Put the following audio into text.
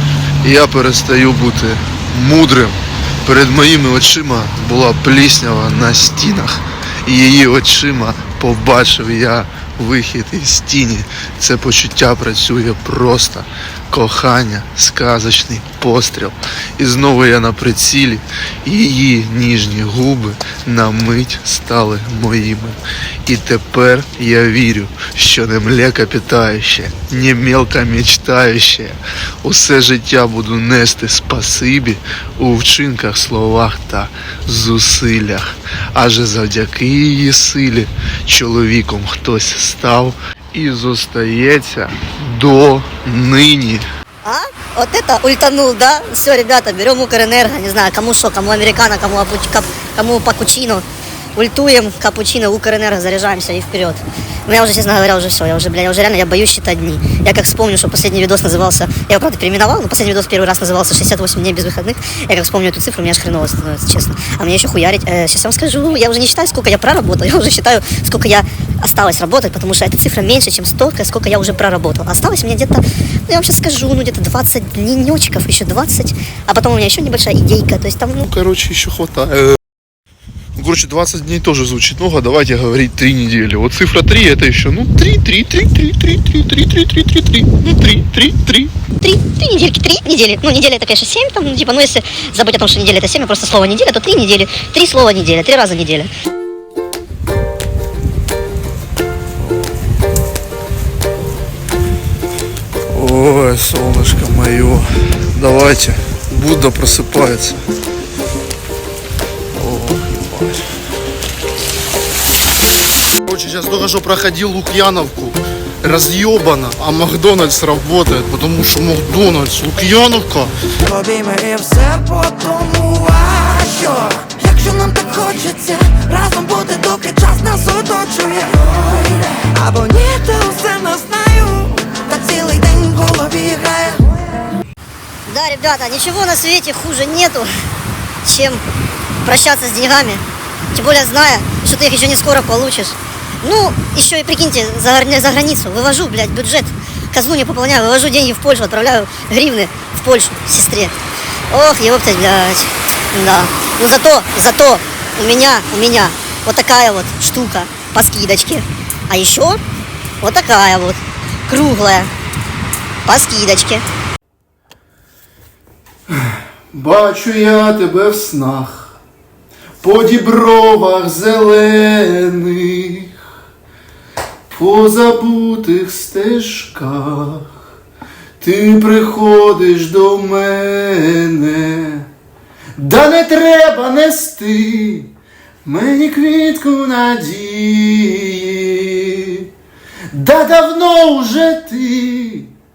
я перестаю бути мудрим. Перед моїми очима була пліснява на стінах, і її очима побачив я вихід із тіні. Це почуття працює просто. Кохання, сказочний постріл. І знову я на прицілі, її ніжні губи на мить стали моїми. І тепер я вірю, що не млекопитаюче, не мелкомечтаюче. Усе життя буду нести спасибі у вчинках, словах та зусиллях. Адже завдяки її силі чоловіком хтось став И застояться до ныне. А? Вот это ультанул, да? Все, ребята, берем Укрэнерго, не знаю, кому что, кому американо, кому, кому по кучину. Ультуем, капучино, Укрэнерго, заряжаемся и вперед. Ну, я уже, честно говоря, уже все, я уже, бля, я уже реально, я боюсь считать дни. Я как вспомню, что последний видос назывался, я его, правда, переименовал, но последний видос первый раз назывался 68 дней без выходных. Я как вспомню эту цифру, мне аж хреново становится, честно. А мне еще хуярить, э, сейчас вам скажу, я уже не считаю, сколько я проработал, я уже считаю, сколько я осталось работать, потому что эта цифра меньше, чем столько, сколько я уже проработал. Осталось мне где-то, ну, я вам сейчас скажу, ну, где-то 20 денечков, еще 20, а потом у меня еще небольшая идейка, то есть там, ну, Короче, еще хватает. Ну, Короче, 20 дней тоже звучит много, давайте говорить 3 недели. Вот цифра 3 это еще, ну, 3, 3, 3, 3, 3, 3, 3, 3, 3, 3, 3, ну, 3, 3, 3. три, три недельки, три недели. Ну, неделя это, конечно, семь, там, ну, типа, ну, если забыть о том, что неделя это семь, а просто слово неделя, то три недели. Три слова неделя, три раза неделя. Ой, солнышко мое. Давайте. Будда просыпается. Короче, сейчас только что проходил Лукьяновку. Разъебано, а Макдональдс работает, потому что Макдональдс, Лукьяновка. А Якщо нам так хочеться, разом бути, доки час нас оточує. Або ні, то все не знаю, та цілий день в голові грає. Да, ребята, ничего на свете хуже нету, чем прощаться с деньгами. Тем более зная, что ты их еще не скоро получишь. Ну, еще и прикиньте, за, за границу вывожу, блядь, бюджет. Казну не пополняю, вывожу деньги в Польшу, отправляю гривны в Польшу сестре. Ох, ёптать, блядь. Да. Ну зато, зато у меня, у меня вот такая вот штука по скидочке. А еще вот такая вот, круглая, по скидочке. Бачу я тебе в снах, по дібровах зелених, по забутих стежках, ти приходиш до мене, да не треба нести мені квітку надії, да давно вже ти